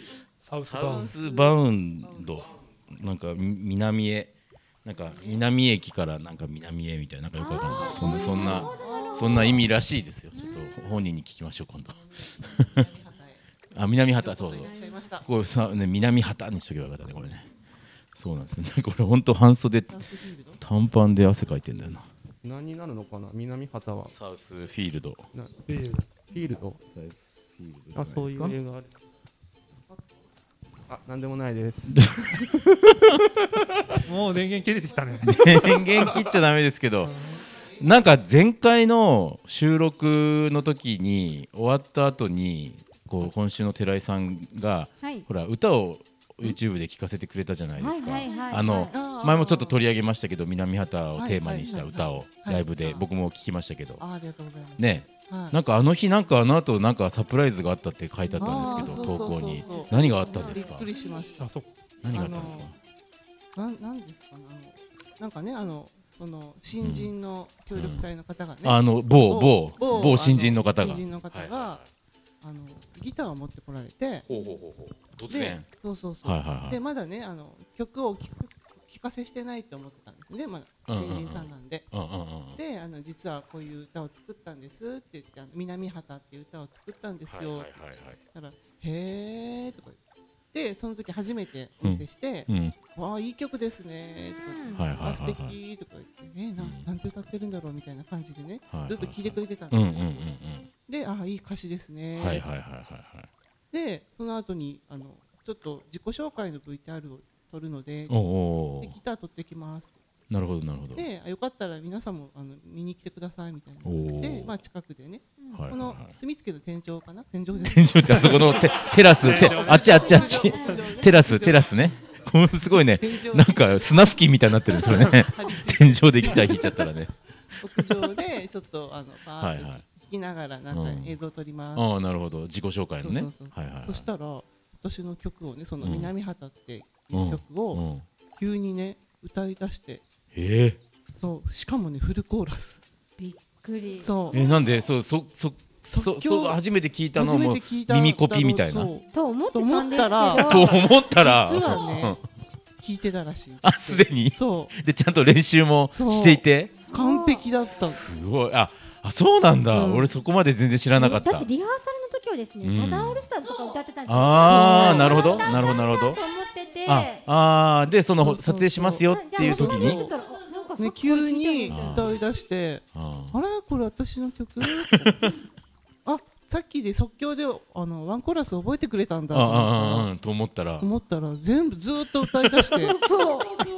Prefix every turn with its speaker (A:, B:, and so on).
A: サウス
B: サ
A: バウ
B: ウ
A: ン
B: スバウンドなんかみ南へなんか南駅からなんか南へみたいななんかよくわかんないそんなそんなそんな意味らしいですよちょっと本人に聞きましょう今度あ南畑そうそう
C: いらっしゃいました。
B: これさ、ね、南畑にしとけばよかったね、これね。そうなんですね。 これ本当半袖短パンで汗かいてんだよな。
D: 何になるのかな、南畑は。
B: サウスフィールド。
A: っていう。
D: フィールド。あ、そういう映画ある。あ、なんでもない です。
A: もう電源切れてきたね。
B: 電源切っちゃダメですけど。なんか前回の収録の時に終わった後にこう今週の寺井さんが
E: はい
B: ほら歌を YouTube で聴かせてくれたじゃないですか
E: はいはいはいはい
B: あの
C: あ ー
B: 前もちょっと取り上げましたけど南畑をテーマにした歌をライブで僕も聴きましたけど
C: あ、ありがとうございます。
B: ね
C: はい
B: なんかあの日なんかあの後なんかサプライズがあったって書いてあったんですけ
C: あ
B: ど
C: ーそ
B: 投
C: うそうそうそ
B: 稿
C: う
B: に何があったんです
C: びっ
B: か
C: くりしました。
A: あ、そっ
B: 何があったんですか
C: なん、なんですかね。あの、なんかね、あの、その新人の協力隊の方がね。
B: あの某某某新人の方
C: あ
B: が
C: 新人の方
B: は
C: が。あの、ギターを持ってこられて。
B: ほうほうほうほう突
C: で
B: 然、
C: そうそうそう。
B: はいはい
C: で
B: はい
C: まだねあの曲を聴く聴かせしてないと思ってたんですね、ま
B: うん
C: だ
B: うんうん
C: 新人さんなんで。
B: うんうんうん
C: であの実はこういう歌を作ったんですって言って「あの南畑」っていう歌を作ったんですよ、って言ったら「へーとか言ってでその時初めてお見せして
B: うんうん
C: 「わあいい曲ですね」とか言って
B: はいはい
C: あ素
B: はいはい
C: 敵とか言って、ねな
B: うん
C: なんて歌ってるんだろうみたいな感じでね、
B: はいはいはい
C: ずっと聴いてくれてたん
B: う
C: で
B: ん
C: す
B: うん
C: よ、
B: うん
C: であいい歌詞ですね、
B: うんはいはいはいはい
C: でその後にあのちょっと自己紹介の VTR を撮るので
B: おお
C: でギター取ってきます
B: なるほどなるほど
C: であよかったら皆さんもあの見に来てくださいみたいな
B: おー
C: で、まあ、近くでね、
B: はい
C: こ
B: はいは
C: の
B: い
C: 住み付けの天井かな天井じゃない
B: 天井ってあそこのテテラスてあっちあっちあっちテラステラスねものすごいね
C: 天井で
B: なんか砂吹きみたいになってるんですよね
C: 張り付いて
B: 天井でギター弾いちゃったらね
C: 屋上でちょっとあのパ
B: は
C: ー
B: い
C: ッ
B: は
C: と
B: い
C: 聞きながらなんか
B: うん
C: 映像撮ります、
B: ああなるほど自己紹介のね
C: そうそう
B: はいはいはい
C: そしたら私の曲をねその
B: うん
C: 南畑っていう曲
B: う
C: を
B: ん
C: 急にね歌い出して
B: えー
C: そうしかもねフルコーラス
E: びっくり
C: そう
B: えなんでそうそそそ
C: 即興
B: そう初めて聞いたの
C: 初め
B: も
C: て聞いた
B: 耳コピみたいな
C: そう
E: と思ってたんですけ
C: と思
B: と
C: った
E: ど
B: 思ったら
C: 実はね
B: うん
C: 聞いてたらしい
B: あすでに
C: そ
B: でちゃんと練習もしていて
C: う完璧だったの
B: すごいああそうなんだ、
C: うん
B: 俺そこまで全然知らなかっ
E: だ
B: た
E: ってリハーサルの時はですね、
B: うん
E: サザンオールスターズとか歌ってたんですよ
B: あ
C: う
B: あ
C: ん
B: なるほど
E: だん
B: な
E: だ
B: る
E: んだ
B: ほど
E: ん
B: なるほど
E: と思ってて
B: ああーでそ
C: そ
B: の
C: うそうそう
B: 撮影しますよっていう時
E: じゃあ
B: に
E: 元々の人となんかさっ
C: ね
E: きから
C: 急
E: 聞いて
C: に
E: るみたいな
C: 歌い出して
B: あ
C: あれこれ私の 曲あさっきで即興であのワンコーラス覚えてくれたん
B: あ
C: だ
B: ああああと思ったら
C: 思ったら全部ずーっと歌い 出して
E: そう
C: そ